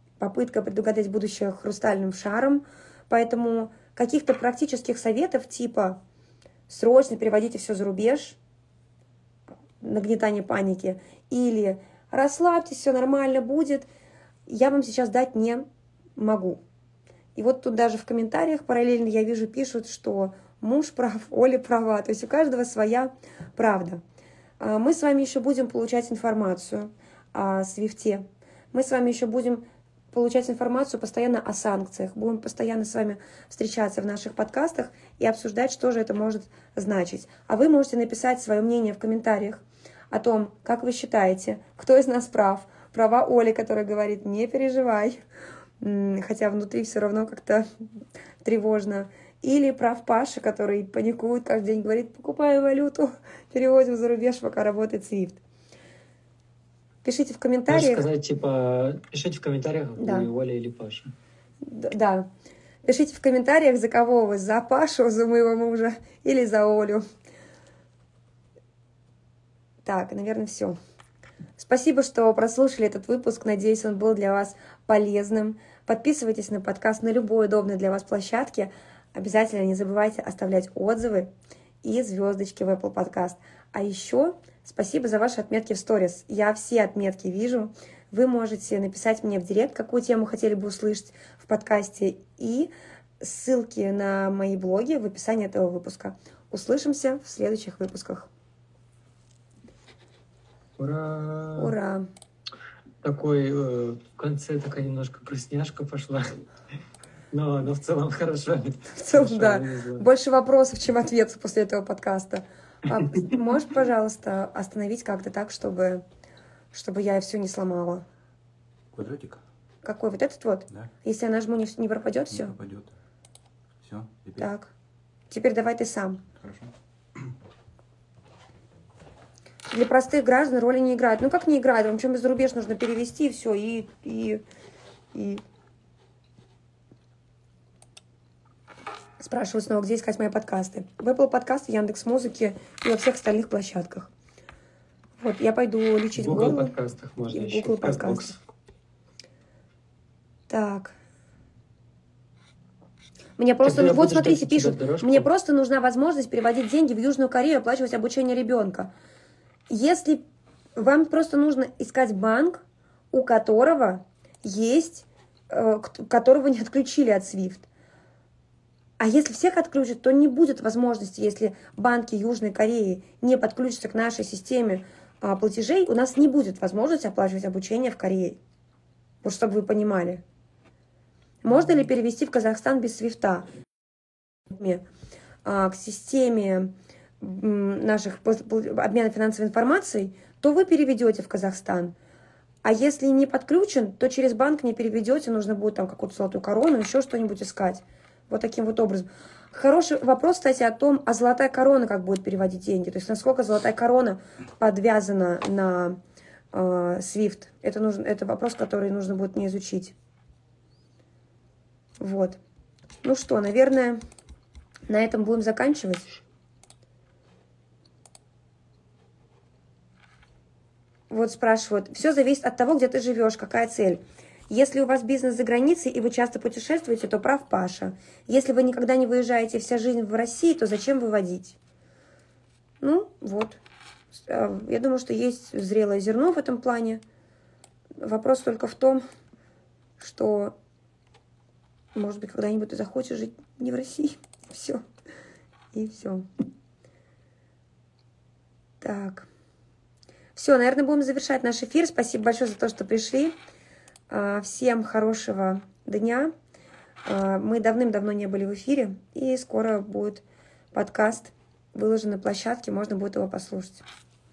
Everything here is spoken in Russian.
попытка предугадать будущее хрустальным шаром, Поэтому каких-то практических советов типа срочно переводите все за рубеж, нагнетание паники, или расслабьтесь, все нормально будет, я вам сейчас дать не могу. И вот тут даже в комментариях параллельно я вижу, пишут, что муж прав, Оля права. То есть у каждого своя правда. А, мы с вами еще будем получать информацию о Свифте. Мы с вами еще будем получать информацию постоянно о санкциях. Будем постоянно с вами встречаться в наших подкастах и обсуждать, что же это может значить. А вы можете написать свое мнение в комментариях о том, как вы считаете, кто из нас прав. Права Оли, которая говорит, не переживай, хотя внутри все равно как-то тревожно. Или прав Паша, который паникует каждый день, говорит, покупаю валюту, переводим за рубеж, пока работает SWIFT. Пишите в комментариях. Можешь сказать, типа, пишите в комментариях, да. вы Оля или Паша. Да. Пишите в комментариях, за кого вы, за Пашу, за моего мужа или за Олю. Так, наверное, все. Спасибо, что прослушали этот выпуск. Надеюсь, он был для вас полезным. Подписывайтесь на подкаст на любой удобной для вас площадке. Обязательно не забывайте оставлять отзывы и звездочки в Apple Podcast. А еще Спасибо за ваши отметки в сторис. Я все отметки вижу. Вы можете написать мне в директ, какую тему хотели бы услышать в подкасте, и ссылки на мои блоги в описании этого выпуска. Услышимся в следующих выпусках. Ура! Ура! Такой э, в конце такая немножко грустняшка пошла. Но, но в целом хорошо. В целом, да. Больше вопросов, чем ответов после этого подкаста. А можешь, пожалуйста, остановить как-то так, чтобы, чтобы я все не сломала? Квадратик? Какой? Вот этот вот? Да. Если я нажму, не, не пропадет не все? пропадет. Все, теперь? Так. Теперь давай ты сам. Хорошо. Для простых граждан роли не играет. Ну как не играет? Вам чем без рубеж нужно перевести и все, и, и, и Спрашивают снова, где искать мои подкасты. В Apple подкасты, Яндекс Музыки и во всех остальных площадках. Вот, я пойду лечить В Google подкастах можно и в еще. Google подкастах. Так. Мне просто, Когда вот смотрите, пишут, мне просто нужна возможность переводить деньги в Южную Корею, оплачивать обучение ребенка. Если вам просто нужно искать банк, у которого есть, э, которого не отключили от SWIFT. А если всех отключат, то не будет возможности, если банки Южной Кореи не подключатся к нашей системе а, платежей, у нас не будет возможности оплачивать обучение в Корее. Вот чтобы вы понимали. Можно ли перевести в Казахстан без свифта? А, К системе наших обмена финансовой информацией, то вы переведете в Казахстан. А если не подключен, то через банк не переведете, нужно будет там какую-то золотую корону, еще что-нибудь искать. Вот таким вот образом. Хороший вопрос, кстати, о том, а золотая корона как будет переводить деньги. То есть насколько золотая корона подвязана на э, SWIFT. Это, нужно, это вопрос, который нужно будет мне изучить. Вот. Ну что, наверное, на этом будем заканчивать. Вот спрашивают, все зависит от того, где ты живешь, какая цель. Если у вас бизнес за границей и вы часто путешествуете, то прав Паша. Если вы никогда не выезжаете вся жизнь в России, то зачем выводить? Ну, вот. Э, Я думаю, что есть зрелое зерно в этом плане. Вопрос только в том, что, может быть, когда-нибудь ты захочешь жить не в России. Все. И все. Так. Все, наверное, будем завершать наш эфир. Спасибо большое за то, что пришли. А, Всем хорошего дня. А, Мы давным-давно не были в эфире, и скоро будет подкаст выложен на площадке, можно будет его послушать.